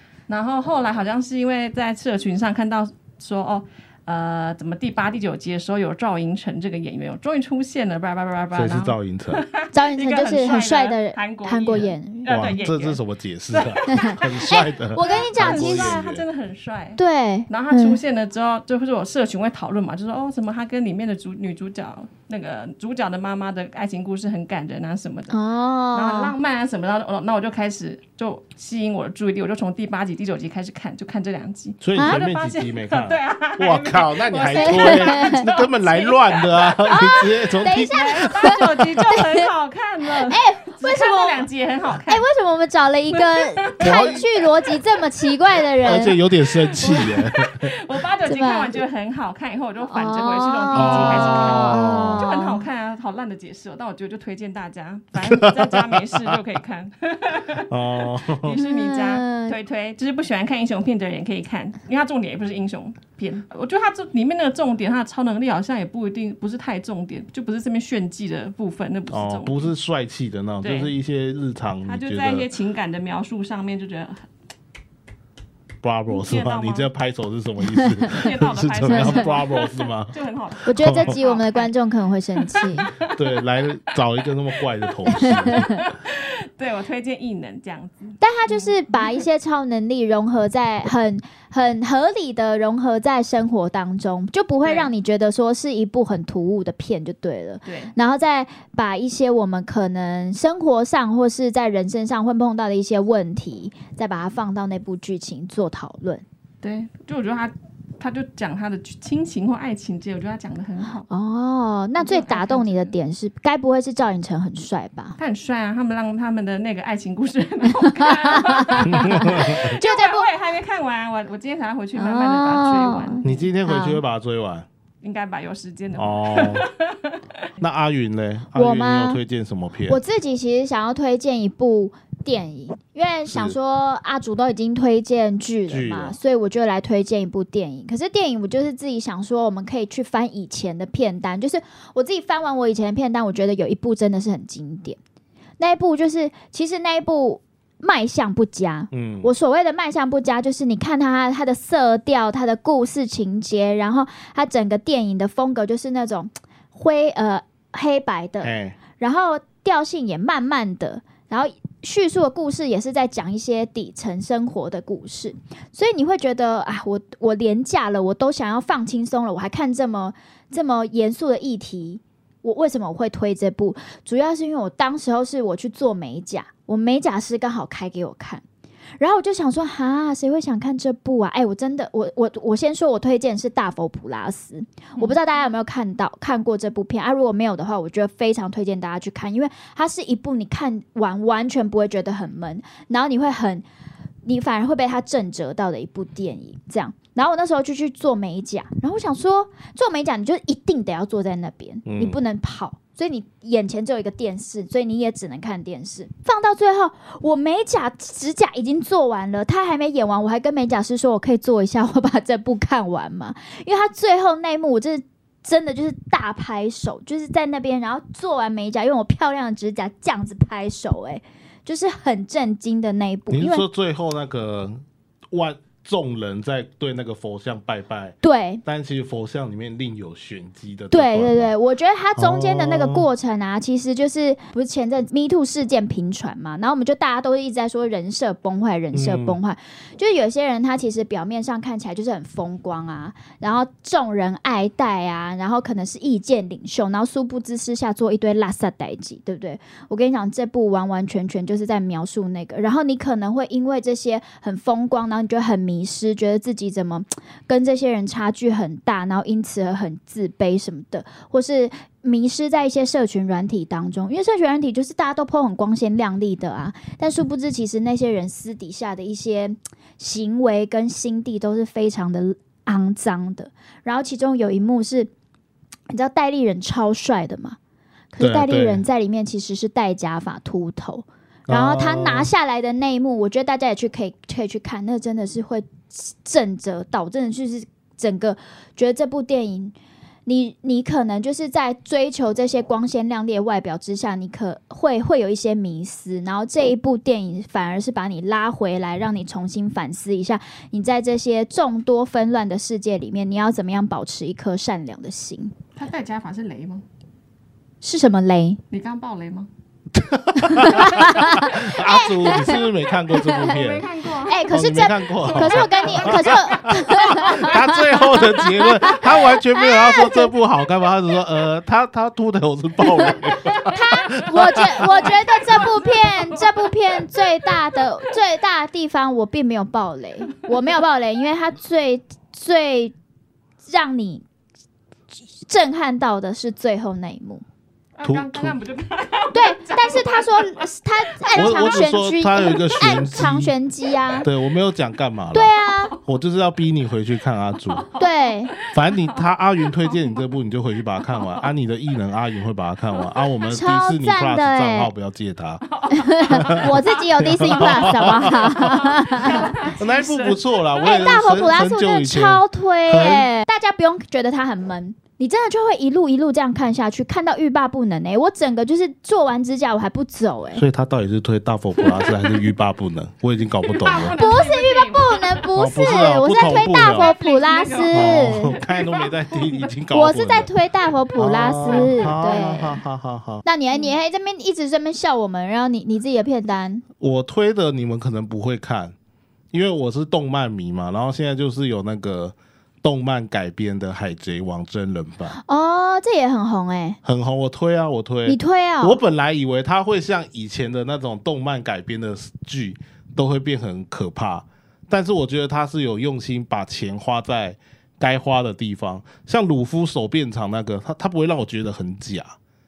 然后后来好像是因为在社群上看到说哦。呃，怎么第八、第九集的时候有赵寅成这个演员，我终于出现了，叭叭叭叭叭，谁然是后赵寅 成？张云成一个就是很很帅帅的的韩国韩国艺演人员。呃哇对，演这这员是什么解 释啊？ 很帅的，哎我跟你韩讲，国其演实很帅，员他真的很帅。对，然后他出嗯现了之后，就会是我社群会讨论嘛，就说哦，什么他跟里面的主女主角那个主角的妈妈的爱情故事很感人啊什么的，然后很嗯哦，浪漫啊什么的，然后我那我就开始就吸引我的注意力，我就从第八集、第九集开始看，就看这两集。所以你啊前我就发面几现集没看啊？ 对啊，我靠，那你还我哦推？你根本来乱的 啊！你直接从第 八九集就很好 看了。哎、为什么两集也很好哎，看？为什么我们找了一 个看剧逻辑这么奇怪的而且人？有点生气 耶。我八九集怎么看完觉得很好看，以后我就反着回去从第一集开始看。哦就很好看啊，好烂的解释哦，但我觉得就推荐大家，反正在家没事就可以看哦，迪士尼嗯家推推，就是不喜欢看英雄片的人也可以看，因为它重点也不是英雄片。我觉得它这里面那个重点，它的超能力好像也不一定不是太重点，就不是这边炫技的部分，那不是哦重，点。不是帅气的那种，对就是一些日常它你就觉在一些得情感的描述上面，就觉得 bravo 你是见到吗吗？你这拍手是什么意 思？ 借到的是拍怎么样摄 bravo 是吗？就很好看。我觉得这集我 们的观众可能会生气。 对，来找一个那么怪的同事。对我推荐异能这样子，但他就是把一些超能力融合在很很合理的融合在生活当中，就不会对让你觉得说是一部很突兀的片就对了。对然后再把一些我们可能生活上或是在人身上会碰到的一些问题，再把它放到那部剧情做讨论。对，就我觉得他他就讲他的亲情或爱情这些，我觉得他讲的很好。哦，那最打动你的点是，该不会是赵寅成很帅吧？他很帅啊，他们让他们的那个爱情故事很 好看。啊就这部 我也还没看完，我我今天想要回去慢慢的把它追完，你今天回去会把它追啊完应该吧，有时间的话。哦。那阿云嘞？阿我云，吗你有推荐什么片我？自己其实想要推荐一部电影，因为想说阿主都已经推荐剧了剧嘛，了所以我就来推荐一部电影。可是电影我就是自己想说，我们可以去翻以前的片单，就是我自己翻完我以前的片单，我觉得有一部真的是很经典，那一部就是其实那一部卖相不佳，嗯，我所谓的卖相不佳，就是你看它它的色调、它的故事情节，然后它整个电影的风格就是那种灰呃黑白的，哎，然后调性也慢慢的，然后叙述的故事也是在讲一些底层生活的故事，所以你会觉得啊，我我廉价了，我都想要放轻松了，我还看这么这么严肃的议题，我为什么我会推这部？主要是因为我当时候是我去做美甲，我美甲师刚好开给我看。然后我就想说，哈，谁会想看这部啊？哎，我真的，我我我先说，我推荐是《大佛普拉斯》，我不知道大家有没有看到看过这部片啊？如果没有的话，我觉得非常推荐大家去看，因为它是一部你看完完全不会觉得很闷，然后你会很，你反而会被它震折到的一部电影。这样，然后我那时候就去做美甲，然后我想说，做美甲你就一定得要坐在那边，嗯你不能跑。所以你眼前只有一个电视，所以你也只能看电视。放到最后，我美甲、指甲已经做完了，他还没演完，我还跟美甲师说，我可以做一下，我把这部看完嘛。因为他最后那一幕，我真的真的就是大拍手，就是在那边，然后做完美甲，用我漂亮的指甲这样子拍手、哎，就是很震惊的那一步，你因是为说最后那个万众人在对那个佛像拜拜，对。但其实佛像里面另有玄机的。对段对吗对，，我觉得它中间的那个哦过程啊，其实就是不是前阵 Me Too 事件频传嘛，然后我们就大家都一直在说人设崩坏，人设嗯崩坏，就是有些人他其实表面上看起来就是很风光啊，然后众人爱戴啊，然后可能是意见领袖，然后殊不知私下做一堆垃圾代际，对不对？我跟你讲，这部完完全全就是在描述那个，然后你可能会因为这些很风光，然后你就很迷失，觉得自己怎么跟这些人差距很大，然后因此而很自卑什么的，或是迷失在一些社群软体当中，因为社群软体就是大家都 po 很光鲜亮丽的啊，但殊不知其实那些人私底下的一些行为跟心地都是非常的肮脏的。然后其中有一幕是，你知道戴立人超帅的嘛？可对是啊戴立对人在里面其实是戴假发秃头，然后他哦拿下来的那一幕，我觉得大家也去可以可以去看，那真的是会震着到，真的就是整个觉得这部电影，你你可能就是在追求这些光鲜亮丽的外表之下，你可会会有一些迷失，然后这一部电影反而是把你拉回来，让你重新反思一下，你在这些众多纷乱的世界里面，你要怎么样保持一颗善良的心？他戴假发是雷吗？是什么雷？你刚爆雷吗？阿祖，你是不是没看过这部我没 片？看过啊。哎、可哦是你这没，看过，可是我跟你，可是我。 他最后的结论，他完全没有要说这部好看吧？他只说呃，他他秃头是爆雷，我觉我觉得这部片这部片最大的最大的地方，我并没有爆雷，我没有爆雷，因为它最最让你震撼到的是最后那一幕。啊突刚刚刚不就看？对，但是他说他暗我我藏只玄说机，他有一个暗玄藏机。玄机啊，对，我没有讲干嘛了。对啊，我就是要逼你回去看阿朱。对，反正你他阿云推荐你这部，你就回去把它看完。啊，你的异能阿云会把它看完。啊，我们迪超士尼赞 Plus 的欸账号不要借他。我自己有 Disney Plus 好不好？那一部不错啦，我哎、也大佛很普拉斯很我真久的以前。超推很哎、大家不用觉得它很闷，你真的就会一路一路这样看下去，看到欲罢不能哎、我整个就是做完指甲我还不走哎、 所以他到底是推大佛普拉斯还是欲罢不能？我已经搞不懂了。不是欲罢不能不不是，哦不是哦我不是在同推步大的佛普拉斯，哦，我刚才都没在听，已经搞混了。我是在推大佛普拉斯。哦对，好好好好好，那你还你还这边一直这边笑我们，然后你你自己的片单，我推的你们可能不会看，因为我是动漫迷嘛。然后现在就是有那个动漫改编的《海贼王》真人版，哦，这也很红哎、很红，我推啊，我推。你推啊、我本来以为它会像以前的那种动漫改编的剧都会变很可怕，但是我觉得它是有用心把钱花在该花的地方，像鲁夫手变长那个，它它不会让我觉得很假